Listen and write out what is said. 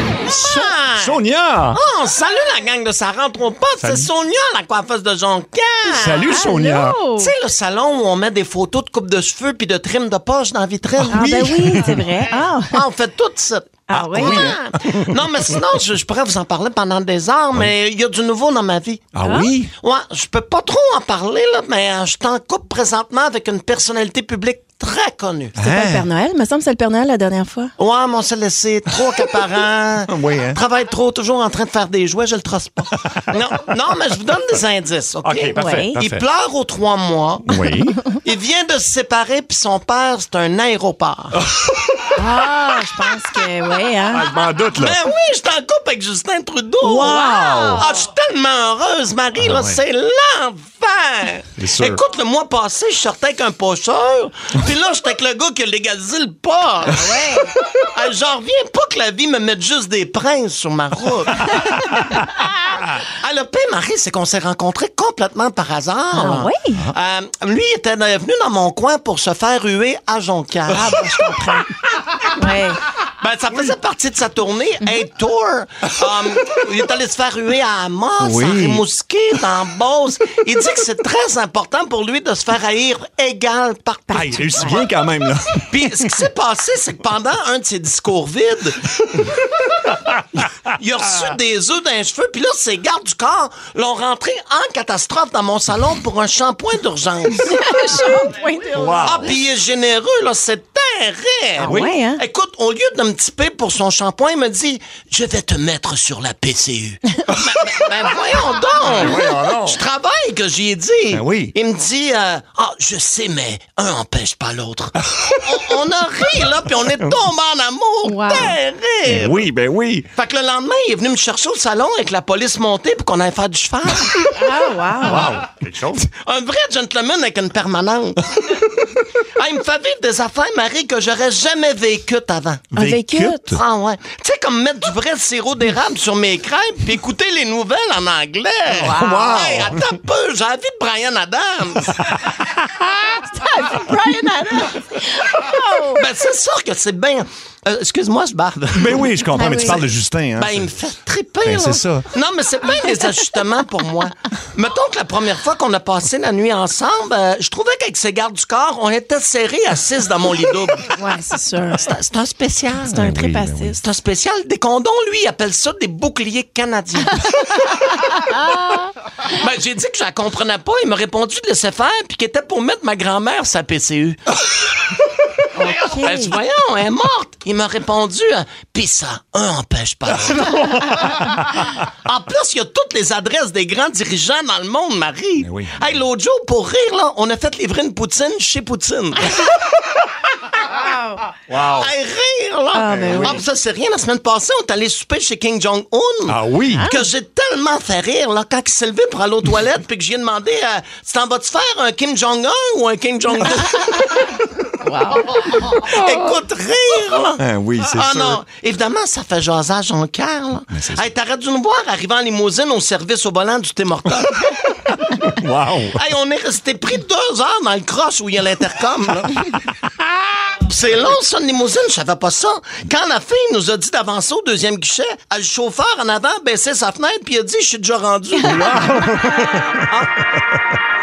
Sonia! Oh, salut la gang de Ça rentre au pote. C'est Sonia, la coiffeuse de Jonquin. Salut, Sonia! Allô? Tu sais, le salon où on met des photos de coupe de cheveux puis de trim de poche dans la vitrine. Ah ben oui, c'est vrai. Ah, Ah, on fait tout ça. hein. ah ouais. Non, mais sinon, je, je pourrais vous en parler pendant des heures, mais il y a du nouveau dans ma vie. Ah oui? Ouais, je peux pas trop en parler, là, mais euh, je t'en coupe présentement avec une personnalité publique très connue. Hein? C'est pas le Père Noël? Me semble que c'est le Père Noël la dernière fois. Ouais, mais on s'est laissé trop caparant. Oui, hein? Travaille trop, toujours en train de faire des jouets, je le trosse pas. non, non, mais je vous donne des indices, OK? OK, parfait. Ouais. parfait. Il pleure aux trois mois. Oui. Il vient de se séparer, puis son père, c'est un aéroport. Ah, je pense que oui, hein? Ah, je m'en doute, là. Ben oui, je suis en couple avec Justin Trudeau. Wow! Ah, je suis tellement heureuse, Marie, là, Ah ouais. c'est l'enfer. C'est sûr. Écoute, le mois passé, je sortais avec un pocheur, puis là, j'étais avec le gars qui a légalisé le port. Ouais. J'en reviens pas que la vie me mette juste des princes sur ma route. Ah, le pire, Marie, c'est qu'on s'est rencontrés complètement par Ah hasard. oui? Euh, lui, il était venu dans mon coin pour se faire ruer à Jonquière. Ouais. Ben, ça faisait partie de sa tournée, Mhm. Hey Tour. Um, il est allé se faire ruer à Amos, Oui. à Rimouski, dans Beauce. Il dit que c'est très important pour lui de se faire haïr égal par Ah, il réussit bien quand même, là. Puis ce qui s'est passé, c'est que pendant un de ses discours vides, il a reçu des œufs d'un cheveu, puis là, ses gardes du corps l'ont rentré en catastrophe. catastrophe dans mon salon pour un shampoing d'urgence. Point de- Ah, puis il est généreux, là, c'est terrible. Ah oui? ouais, hein? Écoute, au lieu de me tiper pour son shampoing, il me dit Je vais te mettre sur la PCU. ben, ben, ben, voyons donc. voyons donc. Je travaille, que j'y ai dit. Ben oui. Il me dit euh, Ah, je sais, mais un empêche pas l'autre. on, on a ri, là, puis on est tombé en amour. Wow. Terrible. Ben oui, ben oui. Fait que le lendemain, il est venu me chercher au salon avec la police montée pour qu'on aille faire du cheval. ben Ah, wow. Wow, quelque chose. Un vrai gentleman avec une permanente. Ah, il me fait vivre des affaires, Marie, que j'aurais jamais vécues avant. Un vécute. Ah ouais. Tu sais, comme mettre du vrai sirop d'érable sur mes crêpes puis écouter les nouvelles en anglais. Wow. Wow. Hey, attends un peu, j'ai la vie de Brian Adams. Brian Adams. ben, c'est sûr que c'est bien... Euh, Excuse-moi, je barbe. Ben oui, je comprends, Ah mais tu oui. parles de Justin. Hein, Ben, il me fait triper. Ben, là. c'est ça. Non, mais c'est bien des ajustements pour moi. Mettons que la première fois qu'on a passé la nuit ensemble, euh, je trouvais qu'avec ses gardes du corps, on était serrés à six dans mon lit double. Ouais, c'est sûr. C'est un- C'est un spécial. C'est un oui, trip ben acide. C'est un spécial des condoms, lui, il appelle ça des boucliers canadiens. ben, j'ai dit que je la comprenais pas, il m'a répondu de laisser faire, puis qu'il était pour mettre ma grand-mère sa PCU. OK. Ben, je dis, voyons, elle est morte. Il m'a répondu, hein, pis ça, un empêche pas. l'autre. en plus, il y a toutes les adresses des grands dirigeants dans le monde, Marie. Ben oui. Hey, l'autre jour, pour rire, là, on a fait livrer une poutine chez Poutine. Wow. Hey, rire, là! Ah, ben oui. Ah, pis ça, c'est rien. La semaine passée, on est allé souper chez King Jong-un. Ah oui? Que j'ai tellement fait rire, là, quand il s'est levé pour aller aux toilettes, puis que j'ai demandé, euh, tu t'en vas-tu faire un Kim Jong-un ou un King Jong-un? Écoute, rire, là! Ah oui, c'est Ah sûr. non, évidemment, ça fait jasage en cœur, là. Mais c'est Hey, t'aurais dû nous voir arrivant en limousine au service au volant du thé mortel. Wow. Hey, on est resté pris deux heures dans le croche où il y a l'intercom. là. Pis C'est long, ça, une limousine, je savais pas ça. Quand la fille nous a dit d'avancer au deuxième guichet, elle, le chauffeur en avant baissait sa fenêtre puis il a dit « Je suis déjà rendu